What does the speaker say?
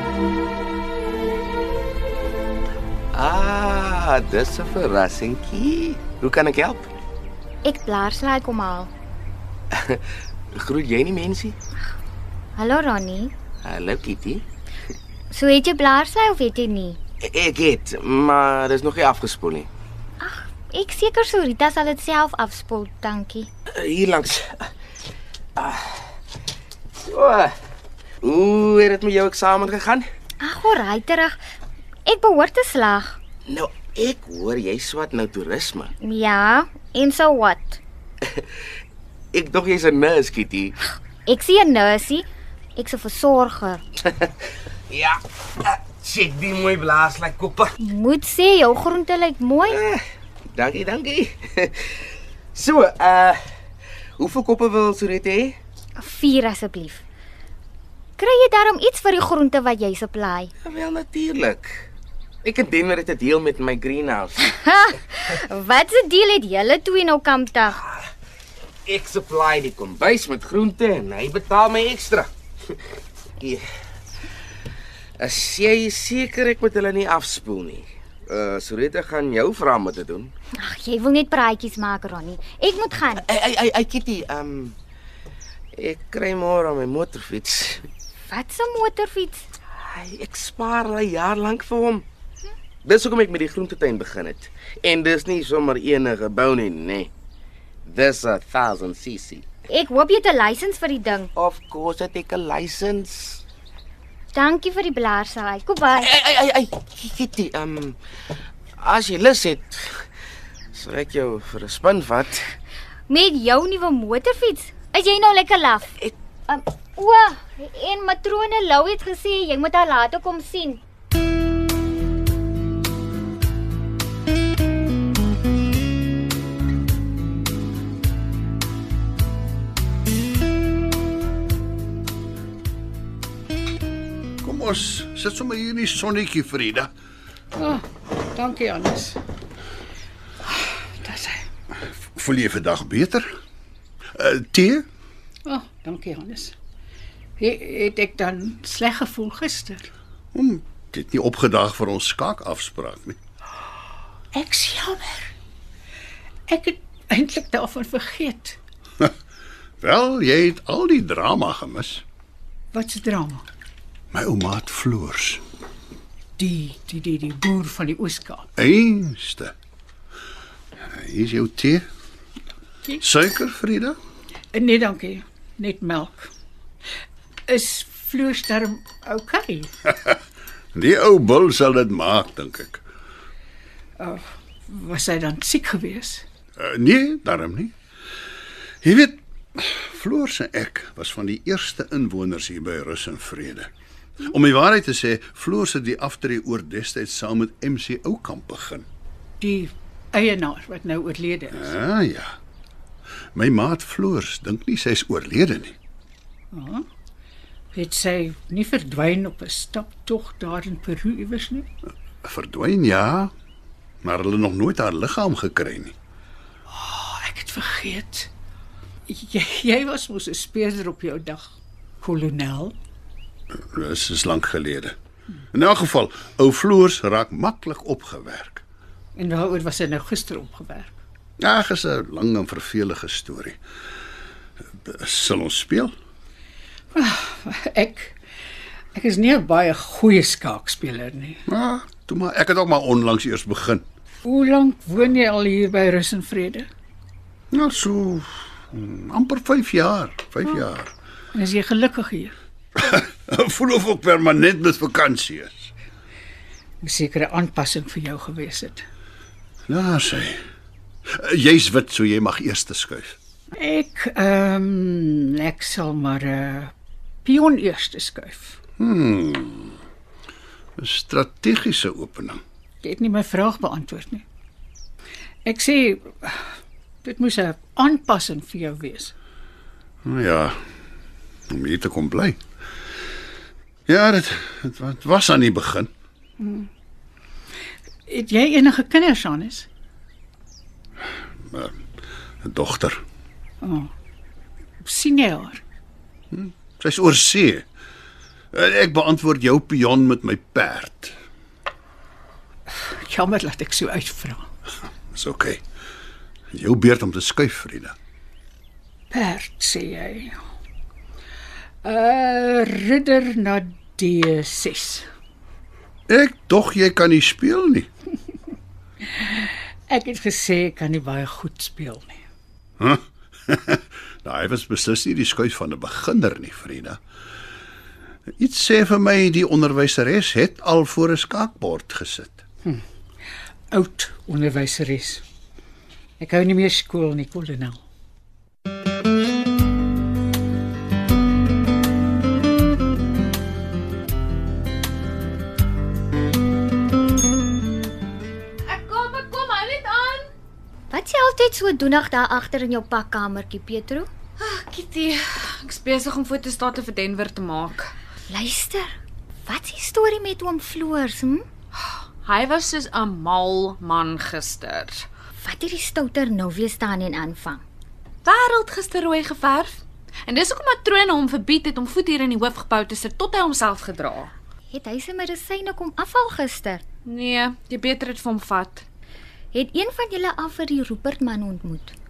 Ah, dis 'n verrassingkie. Hoe kan ek help? Ek blaarslaai kom haal. Groet jy nie mensie? Hallo Ronnie. Hallo Kitty. E-, So het jy blaarslaai of het jy nie? Ek het, maar dis nog nie afgespoel nie. Ek seker sou Rita sal dit self afspoel, dankie. Hier langs. Ah. So. Hoe het dit met jou eksamen gegaan? Ag, alraai terug. Ek behoort te slaag. Nou, ek hoor jy swat nou toerisme. Ja, en so wat? Ek dog jy's 'n nurse, Kitty. Ek sien 'n nursie. Ek's 'n versorger. Ja. Sien die mooi blaas lyk like koppe. Jy moet sê jou groente lyk mooi. Ah, dankie, dankie. so, uh hoeveel koppe wil Sorete hê? Vier asseblief. Kry jy daarom iets vir die groente wat jy supply? Ja, Wel natuurlik. Ek het Denver dit deel met my greenhouse. Wat se deal het julle twee nou kampdag? Ek supply die kombuis met groente en hy betaal my ekstra. Hier. As jy seker ek moet hulle nie afspoel nie. Uh Soreta gaan jou vra om dit te doen. Ag, jy wil net praatjies maak, Ronnie. Ek moet gaan. Ai ai ai, ai Kitty, ehm um, ek kry môre my motorfiets. Wat 'n motorfiets. Ai, ek spaar al 'n jaar lank vir hom. Dis hoekom ek met die groentetein begin het. En dis nie sommer enige bou nie, nee. Dis 'n 1000 cc. Ek hoop jy het 'n lisensie vir die ding. Of course het ek 'n lisensie. Dankie vir die blaarsaai. Kom by. Ai ai ai ai, Kitty, ehm um, as jy lus het, sal ek jou vir 'n spin vat. Met jou nuwe motorfiets. Is jy nou lekker laf? Ek- um, o, en matrone Lou het gesê jy moet haar later kom sien. Kom ons sit sommer hier in die sonnetjie, Frida. Dankie Anders. Dis Ah, hy. Voel jy vandag beter? Uh tee? O, oh, dankie Anders. He, het ek dan sleg gevoel gister? Hom dit nie opgedag vir ons skaakafspraak nie. Ek's jammer. Ek het eintlik daarvan vergeet. Wel, jy het al die drama gemis. Wat 'n drama. My ouma het floors. Die die die die boer van die Ooskaap. Eenste. Hier is jou tee. Dankie. Suiker, Frida? Nee, dankie. Net melk. Is vloerstorm oukei? Okay? Die ou bul sal dit maak, dink ek. Was hy dan siek geweest? Uh, nee, daarom nie. Jy weet, Floors en ek was van die eerste inwoners hier by Rus en Vrede. Om die waarheid te sê, Floors het die aftree oor destyds saam met MC Oukamp begin. Die eienaar wat nou oorlede is. Ah ja. My maat Floors dink nie sy's oorlede nie. Het sy nie verdwyn op 'n staptog daar in Peru iewers nie? Verdwyn ja, maar hulle nog nooit haar liggaam gekry nie. Ek het vergeet. Jy, jy was mos 'n speerder op jou dag, kolonel. Dis is lank gelede. In 'n geval, ou Floors raak maklik opgewerk. En waaroor was hy nou gister opgewerk? Ag, is 'n lang en vervelige storie. Sal ons speel? Ek ek is nie 'n baie goeie skaakspeler nie. Ja, toe maar. Ek het ook maar onlangs eers begin. Hoe lank woon jy al hier by Rus en Vrede? Nou so mm, amper 5 jaar, 5 oh. jaar. En is jy gelukkig hier? Voel of ek permanent met vakansie is. Ek seker 'n aanpassing vir jou gewees het. Ja, sê. Jy's wit, so jy mag eers te skuif. Ek ehm um, ek sal maar 'n uh, pion eers Dis skuif. Hmm. Strategiese opening. Jy het nie my vraag beantwoord nie. Ek sê dit moes 'n aanpassing vir jou wees. Nou ja. Om hier te kom bly. Ja, dit dit wa- dit was aan die begin. Het jy enige kinders, Hannes? 'n Dogter. sien jy haar? Sy's oor see. En Ek beantwoord jou pion met my perd. Jammer dat ek so uitvra. Dis oké. Okay. Jou beurt om te skuif, Frida. Perd sê jy. Uh ridder na D6. Ek dog jy kan nie speel nie. Ek het gesê ek kan nie baie goed speel nie. Daai Nou, was beslis nie die skuif van 'n beginner nie, Frida. Iets sê vir my die onderwyseres het al voor 'n skaakbord gesit. Oud onderwyseres. Ek hou nie meer skool nie, kolonel. Ek kom, ek kom, hou net aan. Wat sê altyd so doenig daar agter in jou pakkamertjie, Petro? Kitty, ek's besig om fotostate vir Denver te maak. Luister. Wat is die storie met oom Floors? Hm? Hy was soos 'n mal man gister. Wat het die stouter nou weer staan en aanvang? Wêreld gister rooi geverf. En dis hoekom matrone hom verbied het om voet hier in die hoofgebou te sit tot hy homself gedra. Het hy sy medisyne kom afhaal gister? Nee, jy beter dit vir hom vat. Het een van julle af vir die Rupert man ontmoet?